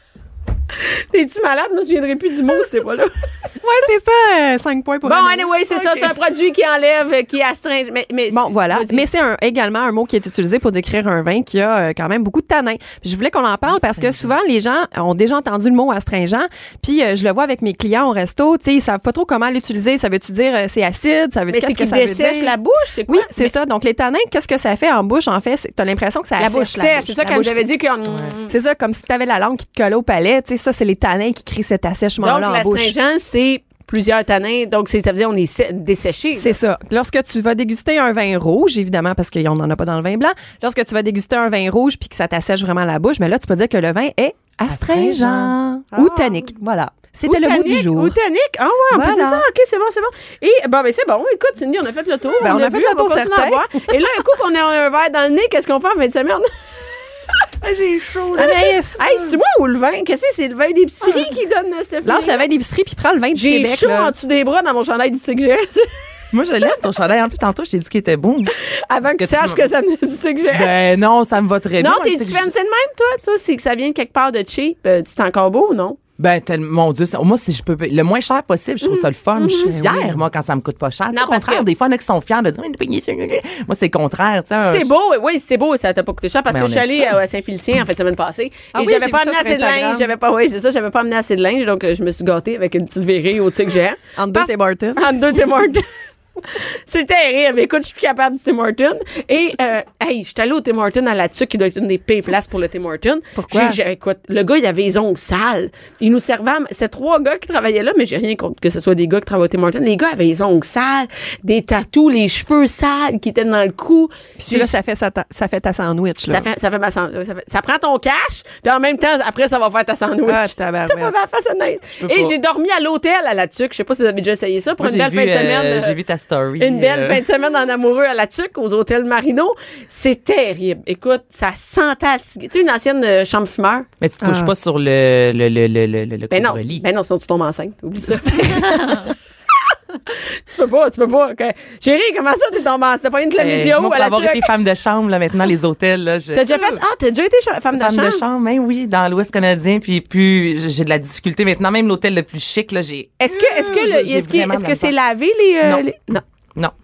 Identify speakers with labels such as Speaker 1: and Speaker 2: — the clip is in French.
Speaker 1: T'es-tu malade? Je me souviendrai plus du mot si t'es pas là.
Speaker 2: Ouais, c'est ça, 5 points pour
Speaker 1: Bon,
Speaker 2: Anaïs.
Speaker 1: anyway, c'est ça.
Speaker 3: Ok.
Speaker 1: C'est un produit qui enlève, qui astringe. Mais, mais
Speaker 2: Bon, voilà.
Speaker 1: vas-y.
Speaker 2: Mais c'est un- également un mot qui est utilisé pour décrire un vin qui a euh, quand même beaucoup de tanins. Puis je voulais qu'on en parle parce que souvent, les gens ont déjà entendu le mot astringent. Puis euh, je le vois avec mes clients au resto. Tu sais, ils savent pas trop comment l'utiliser. Ça veut-tu dire euh, c'est acide? Ça veut
Speaker 1: mais
Speaker 2: qu'est-ce
Speaker 1: c'est
Speaker 2: que
Speaker 1: qu'il
Speaker 2: ça veut
Speaker 1: dessèche
Speaker 2: dire?
Speaker 1: la bouche, c'est quoi?
Speaker 2: Oui, c'est ça. Donc, les tanins, qu'est-ce que ça fait en bouche? En fait, c'est- t'as l'impression que ça
Speaker 1: La
Speaker 2: assèche
Speaker 1: bouche sèche. C'est ça
Speaker 2: La
Speaker 1: quand
Speaker 2: bouche
Speaker 1: j'avais dit hum, qu'on.
Speaker 2: C'est ça, comme si t'avais la langue qui te collait au palais. Tu sais, ça, c'est les tanins qui créent cet
Speaker 1: Donc,
Speaker 2: assèchement-là en bouche.
Speaker 1: l'astringent, c'est plusieurs tanins. Donc, c'est- ça veut dire on est sé- desséché.
Speaker 2: C'est ça. Lorsque tu vas déguster un vin rouge, évidemment, parce qu'on n'en a pas dans le vin blanc, lorsque tu vas déguster un vin rouge puis que ça t'assèche vraiment la bouche, mais là, tu peux dire que le vin est astringent Ah. ou tannique. Voilà. C'était le mot du jour.
Speaker 1: Botanique. Ah ouais, on peut
Speaker 2: Voilà.
Speaker 1: dire ça. OK, c'est bon, c'est bon. Et bon, ben c'est bon. Écoute, Cindy, on a fait le tour.
Speaker 2: Ben, on a fait
Speaker 1: bu,
Speaker 2: le
Speaker 1: va
Speaker 2: tour
Speaker 1: continuer à
Speaker 2: certain.
Speaker 1: boire. Et là, un coup qu'on a un verre dans le nez, qu'est-ce qu'on fait en fin de semaine?
Speaker 3: Ah, J'ai chaud.
Speaker 2: Anaïs,
Speaker 1: hey, c'est moi ou le vin? Qu'est-ce que c'est? C'est le vin d'épicerie qui donne euh, ce
Speaker 2: lâche le
Speaker 1: feeling-là?
Speaker 2: vin d'épicerie puis prends le vin du
Speaker 1: J'ai
Speaker 2: Québec.
Speaker 1: chaud
Speaker 2: là.
Speaker 1: en dessous des bras dans mon chandail du CGS.
Speaker 3: Moi, je l'aime ton chandail. En plus, tantôt, je t'ai dit qu'il était bon.
Speaker 1: Avant que tu
Speaker 3: que tu
Speaker 1: saches
Speaker 3: m'as-
Speaker 1: que ça venait du CGS.
Speaker 3: Ben non, ça me va très bien.
Speaker 1: non, t'es
Speaker 3: Tu sais que
Speaker 1: fan
Speaker 3: je-
Speaker 1: de même, toi? Tu vois, c'est que ça vient quelque part de cheap. Euh, c'est encore beau, non?
Speaker 3: Ben, tel- mon Dieu, ça- moi, si je peux. Le moins cher possible, je trouve ça le fun. Je suis fière, moi, quand ça me coûte pas cher. Tu sais,
Speaker 1: Mm-hmm. Non,
Speaker 3: au
Speaker 1: parce
Speaker 3: contraire,
Speaker 1: que-
Speaker 3: des fois, il y en a qui sont fiers de dire, Mais, payez ça. Moi, c'est le contraire, tu sais. un-
Speaker 1: C'est beau, oui, c'est beau. Ça t'a pas coûté cher parce
Speaker 3: Mais
Speaker 1: que
Speaker 3: on
Speaker 1: je suis
Speaker 3: aime
Speaker 1: allée euh, à Saint-Félicien en fait semaine passée.
Speaker 2: Ah
Speaker 1: et
Speaker 2: oui,
Speaker 1: j'avais
Speaker 2: j'ai
Speaker 1: pas
Speaker 2: vu
Speaker 1: amené
Speaker 2: ça sur
Speaker 1: assez de linge.
Speaker 2: Instagram.
Speaker 1: J'avais pas, oui, c'est ça, j'avais pas amené assez de linge. Donc, euh, je me suis gâtée avec une petite verrée au tigre géant.
Speaker 2: Entre deux
Speaker 1: Parce-
Speaker 2: Tim Hortons.
Speaker 1: Entre deux Tim Hortons. C'est terrible. Écoute, je suis plus capable du Tim Hortons. Et, euh, hey, je suis allée au Tim Hortons à la tuque, qui doit être une des pires places pour le Tim Hortons.
Speaker 2: Pourquoi?
Speaker 1: J'ai- j'ai- écoute, le gars, il avait les ongles sales. Il nous servait, à m- c'est trois gars qui travaillaient là, mais j'ai rien contre que ce soit des gars qui travaillent au Tim Hortons. Les gars avaient les ongles sales, des tatous, les cheveux sales qui étaient dans le cou.
Speaker 2: Puis là, ça fait, sa ta, ça fait ta sandwich. Là.
Speaker 1: Ça fait, ça fait ma san- ça, fait- ça prend ton cash, puis en même temps, après, ça va faire ta sandwich.
Speaker 2: Ah,
Speaker 1: T'as pas
Speaker 2: tabarouette.
Speaker 1: fait la face honnête.
Speaker 3: peux
Speaker 1: Et
Speaker 3: pas.
Speaker 1: j'ai dormi à l'hôtel à la tuque. Je sais pas si vous avez déjà essayé ça. Pour
Speaker 3: Moi,
Speaker 1: une
Speaker 3: j'ai
Speaker 1: belle
Speaker 3: vu,
Speaker 1: fin de
Speaker 3: euh,
Speaker 1: semaine. euh,
Speaker 3: j'ai vu ta story.
Speaker 1: Une belle
Speaker 3: euh.
Speaker 1: fin de semaine en amoureux à la tuque, aux hôtels Marino. C'est terrible. Écoute, ça sentait la cigarette. Tu sais, une ancienne euh, chambre fumeur.
Speaker 3: Mais tu te couches pas sur le, le, le, le, le, le
Speaker 1: Ah. Ben non,
Speaker 3: couvre-lit.
Speaker 1: ben non, sinon tu tombes enceinte. Oublie ça. tu peux pas, tu peux pas. que- Chérie, comment ça t'es tombée enceinte? T'as pas une chlamydia
Speaker 3: Euh,
Speaker 1: ou
Speaker 3: moi,
Speaker 1: à
Speaker 3: pour
Speaker 1: la
Speaker 3: avoir été
Speaker 1: tuque?
Speaker 3: femme de chambre, là, maintenant, les hôtels, là, je...
Speaker 1: T'as déjà fait, ah, t'as déjà été cha- femme,
Speaker 3: Femme
Speaker 1: de chambre?
Speaker 3: de chambre, hein, oui, dans l'Ouest canadien, puis plus j'ai de la difficulté maintenant, même l'hôtel le plus chic, là, j'ai
Speaker 1: Est-ce que, est-ce que,
Speaker 3: J'ai-
Speaker 1: le-
Speaker 3: j'ai
Speaker 1: est-ce que,
Speaker 3: vraiment
Speaker 1: est-ce
Speaker 3: de
Speaker 1: que
Speaker 3: la
Speaker 1: c'est
Speaker 3: misère.
Speaker 1: lavé les, euh,
Speaker 3: Non.
Speaker 1: les- non.
Speaker 3: non.